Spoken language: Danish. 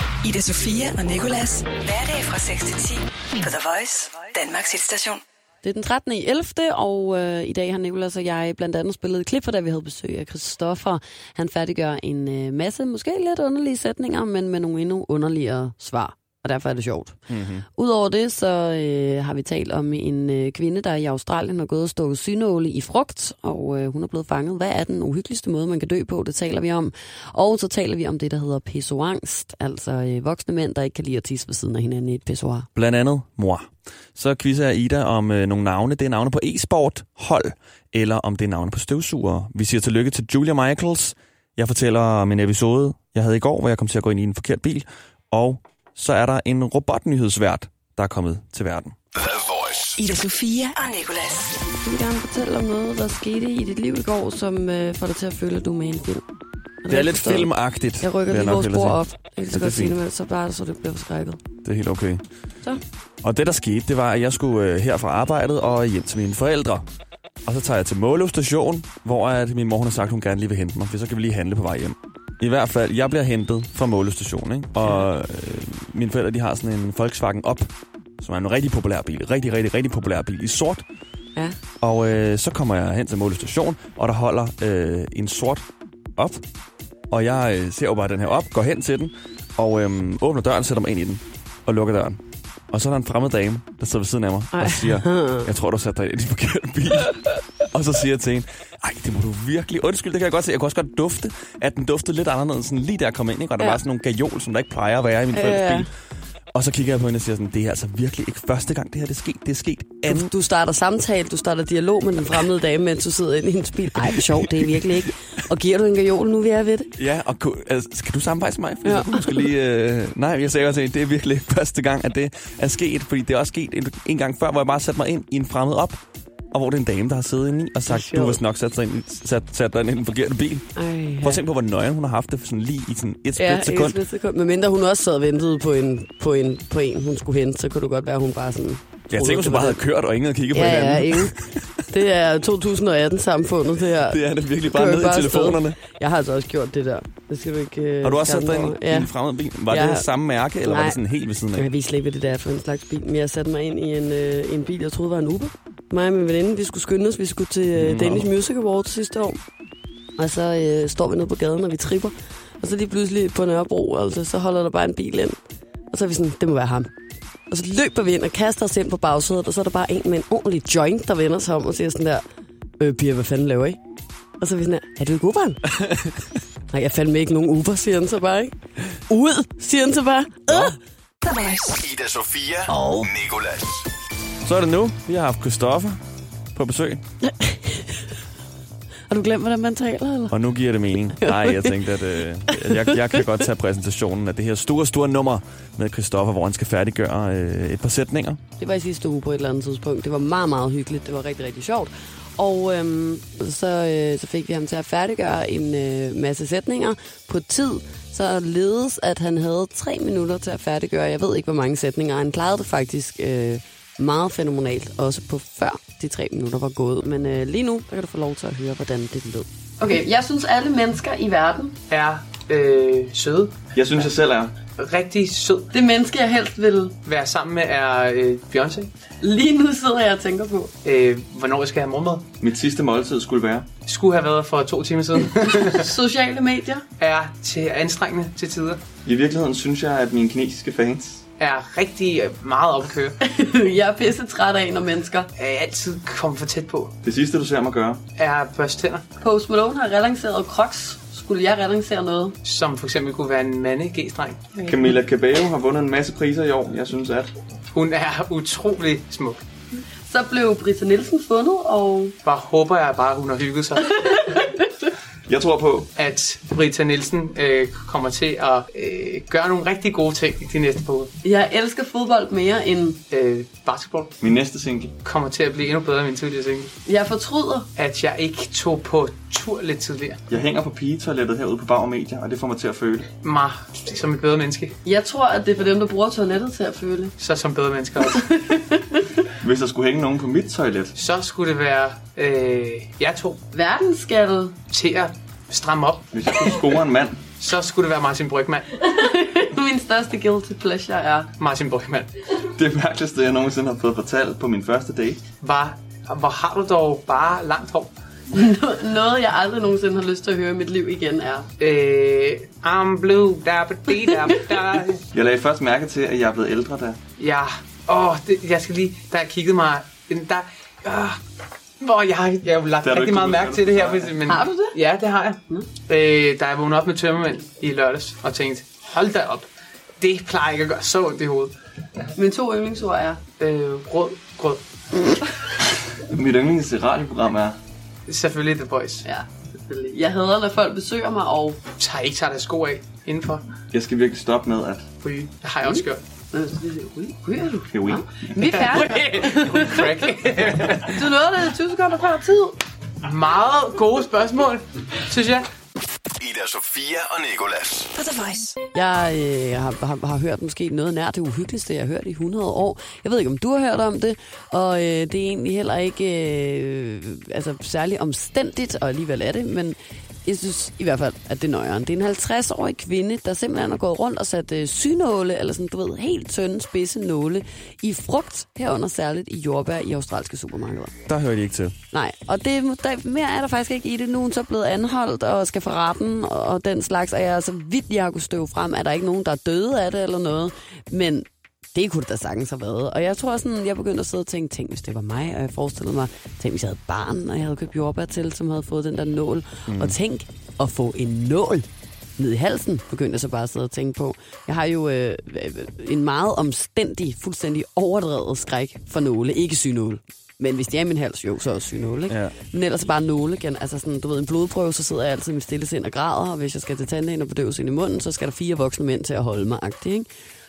Ida Sofia og Nikolas. Hverdag fra 6 til 10 på The Voice, Danmarks hitstation. Det er den 13. i 11. og øh, i dag har Nicolas og jeg blandt andet spillet et klip for, da vi havde besøg af Christoffer. Han færdiggør en øh, masse, måske lidt underlige sætninger, men med nogle endnu underligere svar. Og derfor er det sjovt. Mm-hmm. Udover det, så øh, har vi talt om en øh, kvinde, der i Australien har gået og stået synåle i frugt, og øh, hun er blevet fanget. Hvad er den uhyggeligste måde, man kan dø på? Det taler vi om. Og så taler vi om det, der hedder pissoangst, altså øh, voksne mænd, der ikke kan lide at tisse ved siden af hinanden i et pissoir. Blandt andet mor. Så quizzer jeg Ida om øh, nogle navne. Det er navne på e-sport, hold, eller om det er navne på støvsugere. Vi siger tillykke til Julia Michaels. Jeg fortæller om en episode, jeg havde i går, hvor jeg kom til at gå ind i en forkert bil. Og så er der en robotnyhedsvært, der er kommet til verden. The Voice. Ida Sofia og Nikolas. Jeg vil gerne fortælle om noget, der skete i dit liv i går, som øh, får dig til at føle, at du er med i en film. Er Det er rigtigt lidt forstået? filmagtigt. Jeg rykker vil lige nok vores hellere bord op. sige. Jeg kan Ja, så det er godt sige fint. det, men så bare så det bliver forskrækket. Det er helt okay. Så. Og det, der skete, det var, at jeg skulle øh, her fra arbejdet og hjem til mine forældre. Og så tager jeg til Måløv station, hvor at min mor hun har sagt, hun gerne lige vil hente mig, for så kan vi lige handle på vej hjem. I hvert fald, jeg bliver hentet fra Måløv station, ikke? Og øh, mine forældre, de har sådan en Volkswagen Up, som er en rigtig populær bil. Rigtig, rigtig, rigtig populær bil i sort. Ja. Og øh, så kommer jeg hen til Måløv station, og der holder øh, en sort op. Og jeg øh, ser jo bare den her op, går hen til den, og øh, åbner døren, sætter mig ind i den, og lukker døren. Og så er der en fremmed dame, der sidder ved siden af mig Ej. Ej. og siger, jeg tror, du satte dig ind i en forkert bil. og så siger jeg til hende, Ej, det må du virkelig... Undskyld, det kan jeg godt se. Jeg kunne også godt dufte, at den duftede lidt anderledes, sådan lige der jeg kom ind, ikke? og der Ja. ja. var sådan nogle gajol, som der ikke plejer at være i min Ja, forældres ja. bil. Og så kigger jeg på hende og siger sådan, det er altså virkelig ikke første gang, det her det er sket. Det er sket Du, anden du starter samtale, du starter dialog med den fremmede dame, mens du sidder inde i hendes bil. Ej, sjovt, det er virkelig ikke. Og giver du en gajol, nu vi er ved det? Ja, og ku- altså, skal du samarbejde med mig? Fordi Ja. ja. så skal lige, øh, nej, jeg sagde også, at det er virkelig ikke første gang, at det er sket. Fordi det er også sket en, en gang før, hvor jeg bare satte mig ind i en fremmed op. Og hvor det er en dame, der har siddet inde i og sagt, sjovt. du vist nok sat, sig ind, i- sat, sat dig ind i den forkerte bil. Ej, ja. Prøv at tænke på, hvor nøgen hun har haft det sådan lige i sådan et split Ja, sekund. et sekund. Men mindre hun også sad og ventede på en, på, en, på en, hun skulle hente, så kunne du godt være, hun bare sådan... Jeg tænker, hun bare havde kørt, og ingen havde kigget på Ja, ja, hinanden. ingen. Det er 2018-samfundet, det her. Det er det virkelig bare Kører ned i afsted. telefonerne. Jeg har altså også gjort det der. Det skal du ikke... Øh, Har du også sat dig skamme ind over. i Ja. en fremmed bil? Var Ja. det samme mærke, eller var Nej. det sådan helt ved siden af? Jeg ved slet ikke, hvad det der er for en slags bil, men jeg satte mig ind i en, øh, en bil, jeg troede var en Uber. Mig og min veninde, vi skulle skynde os, vi skulle til Nå. øh, Danish Music Awards sidste år. Og så øh, står vi nede på gaden, og vi tripper. Og så lige pludselig på Nørrebro, altså, så holder der bare en bil ind. Og så er vi sådan, det må være ham. Og så løber vi ind og kaster os ind på bagsædet, og så er der bare en med en ordentlig joint, der vender sig om og siger sådan der, øh, Pia, hvad fanden laver I? Og så er vi sådan her, er du ikke Uberen? Nej, jeg fandt mig ikke nogen Uber, siger han så bare, ikke? Ud, siger han så bare. Øh! The Voice. Ida Sofia og Nikolas. Så er det nu. Vi har haft Christoffer på besøg, Har du glemt, hvordan man taler, eller? Og nu giver det mening. Nej, jeg tænkte, at øh, jeg, jeg kan godt tage præsentationen af det her store, store nummer med Christoffer, hvor han skal færdiggøre øh, et par sætninger. Det var i sidste uge på et eller andet tidspunkt. Det var meget, meget hyggeligt. Det var rigtig, rigtig sjovt. Og øhm, så, øh, så fik vi ham til at færdiggøre en øh, masse sætninger på tid, så ledes, at han havde tre minutter til at færdiggøre. Jeg ved ikke, hvor mange sætninger. Han klarede det faktisk øh, meget fænomenalt, også på før de tre minutter var gået. Men øh, lige nu, der kan du få lov til at høre, hvordan det lød. Okay, jeg synes, alle mennesker i verden, er øh, søde. Jeg synes, jeg selv er. Rigtig sød. det menneske, jeg helst vil, Være sammen med er øh, Beyoncé. lige nu sidder jeg og tænker på. Øh, hvornår jeg skal have morgenmad. Mit sidste måltid skulle være. Skulle have været for to timer siden. Sociale medier. er til anstrengende til tider. I virkeligheden synes jeg, at mine kinesiske fans... Er rigtig øh, meget op at køre. jeg er pisse træt af, når mennesker Er altid kommet for tæt på. Det sidste, du ser mig gøre. Er børste tænder. Post Malone har relanceret Crocs. Skulle jeg relancere noget? Som for eksempel kunne være en mande g-streng. Camilla Cabello har vundet en masse priser i år. Jeg synes, at... Hun er utrolig smuk. Så blev Brita Nielsen fundet, og Bare håber jeg bare, hun har hygget sig. Jeg tror på... At Brita Nielsen øh, kommer til at øh, gøre nogle rigtig gode ting i de næste par uger. jeg elsker fodbold mere end Øh, basketball Min næste single. kommer til at blive endnu bedre end min tidligere single. jeg fortryder. at jeg ikke tog på tur lidt tidligere. Jeg hænger på pigetoilettet herude på Bauer Media, og det får mig til at føle. Mig som et bedre menneske, Jeg tror, at det er for dem, der bruger toilettet til at føle. så som bedre mennesker også. Hvis der skulle hænge nogen på mit toilet, så skulle det være øh, jeg to Verden skal til at stramme op, Hvis jeg skulle score en mand, så skulle det være Martin Brygman. Min største guilty pleasure er... Martin Brygman. det mærkeligste, jeg nogensinde har fået fortalt på min første date. Var, hvor har du dog bare langt hår? Noget, jeg aldrig nogensinde har lyst til at høre i mit liv igen er... Øh, I'm blue, da ba dee da da. Jeg lagde først mærke til, at jeg er blevet ældre da. Ja, åh, det, jeg skal lige, da jeg kiggede mig, der, øh, hvor jeg, har- jeg har jo lagt Det har du rigtig ikke meget kunnet mærke gøre til det det. her. hvis- Men, Har du det? Ja, det har jeg. Øh, da jeg vågnede op med tømmermænd i lørdags og tænkte, hold da op, det plejer ikke at gøre så ondt i hovedet. Mine to yndlingsord er... Øh, rød, grød. Mit yndlings radioprogram er... Selvfølgelig The Boys. Ja, selvfølgelig. Jeg hader, når folk besøger mig, og Så har jeg ikke taget deres sko af indenfor. Jeg skal virkelig stoppe med at... Ryge. Det har jeg også gjort. Øh, ry- Ryger du? Jo, ikke. Vi er færdige. Crack. Du nåede det 20 sekunder før tid. Meget gode spørgsmål, synes jeg. Ida Sofia og Nikolas. På The Voice. Jeg øh, har, har, har hørt måske noget nær det uhyggeligste, jeg har hørt i 100 år. Jeg ved ikke, om du har hørt om det, og øh, det er egentlig heller ikke øh, altså, særlig omstændigt, og alligevel er det, men jeg synes i hvert fald, at det er nøjeren. Det er en 50-årig kvinde, der simpelthen har gået rundt og sat øh, synåle, eller sådan, du ved, helt tynde, spidse nåle, i frugt, herunder særligt i jordbær i australske supermarkeder. Der hører de ikke til. Nej, og det, der, mere er der faktisk ikke i det. Nu er hun så blevet anholdt og skal for retten og, og den slags. Og jeg er så vidt, jeg har kunne støve frem, at der ikke nogen, der er døde af det eller noget. Men det kunne det da sagtens have været. Og jeg tror sådan, jeg begyndte at sidde og tænke, tænk hvis det var mig. Og jeg forestillede mig, tænk hvis jeg havde et barn, og jeg havde købt jordbær til, som havde fået den der nål. Mm. Og tænk at få en nål ned i halsen, begyndte jeg så bare at sidde og tænke på. Jeg har jo øh, øh, en meget omstændig, fuldstændig overdrevet skræk for nåle. Ikke sygnåle. Men hvis det er i min hals, jo, så er det sygnåle, ikke? Ja. Men ellers bare nåle igen. Altså sådan, du ved, en blodprøve, så sidder jeg altid med stille sind og græder, og hvis jeg skal til tandlægen og bedøves ind i munden, så skal der fire voksne mænd til at holde mig, agtig, ikke?